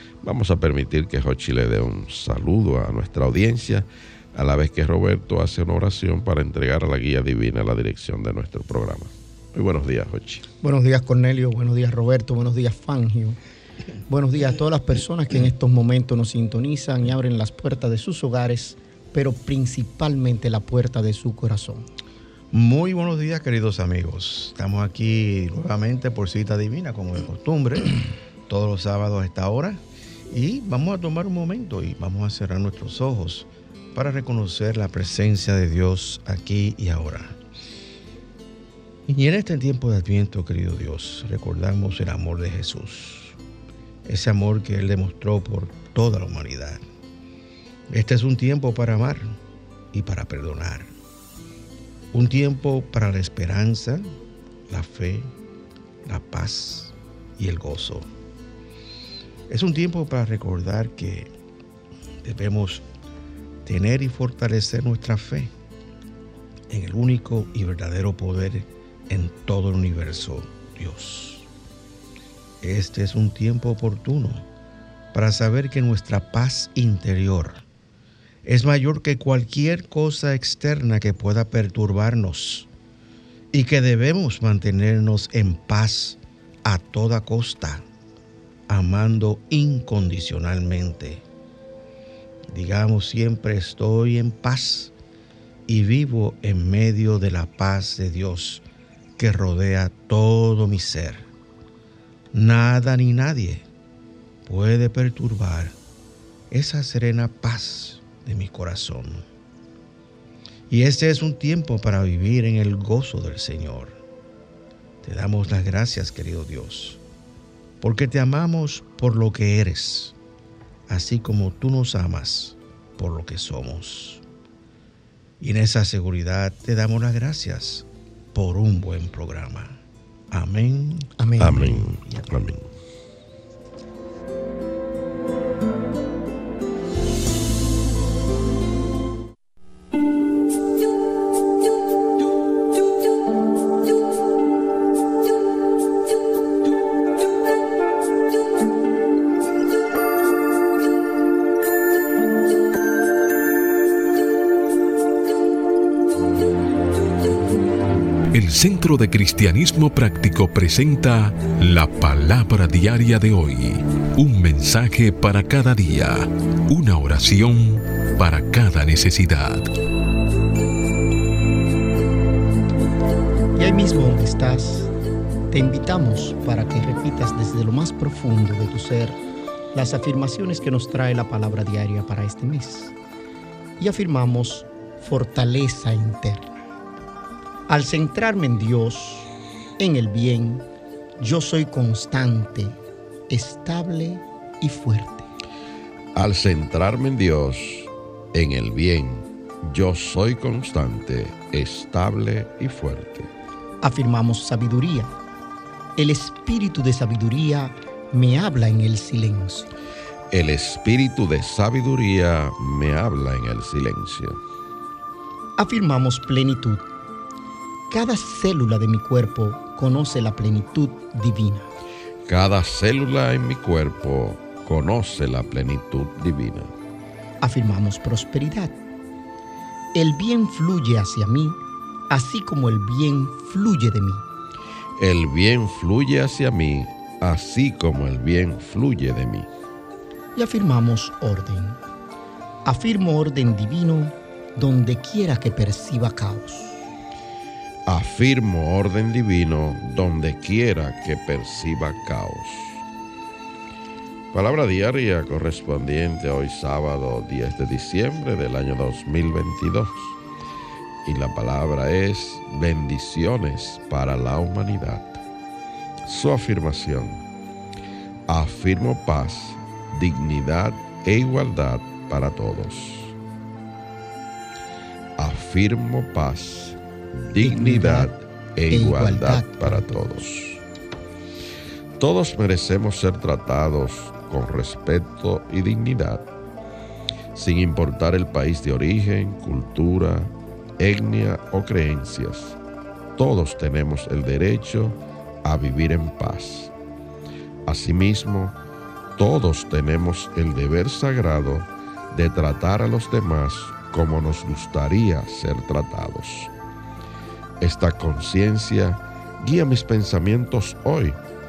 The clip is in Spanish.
Vamos a permitir que Jochi le dé un saludo a nuestra audiencia a la vez que Roberto hace una oración para entregar a la guía divina la dirección de nuestro programa. Muy buenos días, Jochi. Buenos días, Cornelio. Buenos días, Roberto. Buenos días, Fangio. Buenos días a todas las personas que en estos momentos nos sintonizan y abren las puertas de sus hogares, pero principalmente la puerta de su corazón. Muy buenos días, queridos amigos. Estamos aquí nuevamente por cita divina, como de costumbre, todos los sábados a esta hora. Y vamos a tomar un momento y vamos a cerrar nuestros ojos para reconocer la presencia de Dios aquí y ahora. Y en este tiempo de Adviento, querido Dios, recordamos el amor de Jesús, ese amor que Él demostró por toda la humanidad. Este es un tiempo para amar y para perdonar. Un tiempo para la esperanza, la fe, la paz y el gozo. Es un tiempo para recordar que debemos tener y fortalecer nuestra fe en el único y verdadero poder en todo el universo, Dios. Este es un tiempo oportuno para saber que nuestra paz interior es mayor que cualquier cosa externa que pueda perturbarnos y que debemos mantenernos en paz a toda costa, amando incondicionalmente. Digamos siempre estoy en paz y vivo en medio de la paz de Dios que rodea todo mi ser. Nada ni nadie puede perturbar esa serena paz de mi corazón. Y este es un tiempo para vivir en el gozo del Señor. Te damos las gracias, querido Dios, porque te amamos por lo que eres, así como tú nos amas por lo que somos. Y en esa seguridad te damos las gracias por un buen programa. Amén. Amén. Amén. amén. Centro de Cristianismo Práctico presenta la palabra diaria de hoy. Un mensaje para cada día. Una oración para cada necesidad. Y ahí mismo donde estás, te invitamos para que repitas desde lo más profundo de tu ser las afirmaciones que nos trae la palabra diaria para este mes. Y afirmamos fortaleza interna. Al centrarme en Dios, en el bien, yo soy constante, estable y fuerte. Al centrarme en Dios, en el bien, yo soy constante, estable y fuerte. Afirmamos sabiduría. El espíritu de sabiduría me habla en el silencio. El espíritu de sabiduría me habla en el silencio. Afirmamos plenitud cada célula de mi cuerpo conoce la plenitud divina. Cada célula en mi cuerpo conoce la plenitud divina. Afirmamos prosperidad. El bien fluye hacia mí, así como el bien fluye de mí. El bien fluye hacia mí, así como el bien fluye de mí. Y afirmamos orden. Afirmo orden divino donde quiera que perciba caos afirmo orden divino donde quiera que perciba caos. Palabra diaria correspondiente hoy sábado 10 de diciembre del año 2022. Y la palabra es bendiciones para la humanidad. Su afirmación. Afirmo paz, dignidad e igualdad para todos. Afirmo paz dignidad e, e igualdad para todos. Todos merecemos ser tratados con respeto y dignidad, sin importar el país de origen, cultura, etnia o creencias. Todos tenemos el derecho a vivir en paz. Asimismo, todos tenemos el deber sagrado de tratar a los demás como nos gustaría ser tratados. Esta conciencia guía mis pensamientos hoy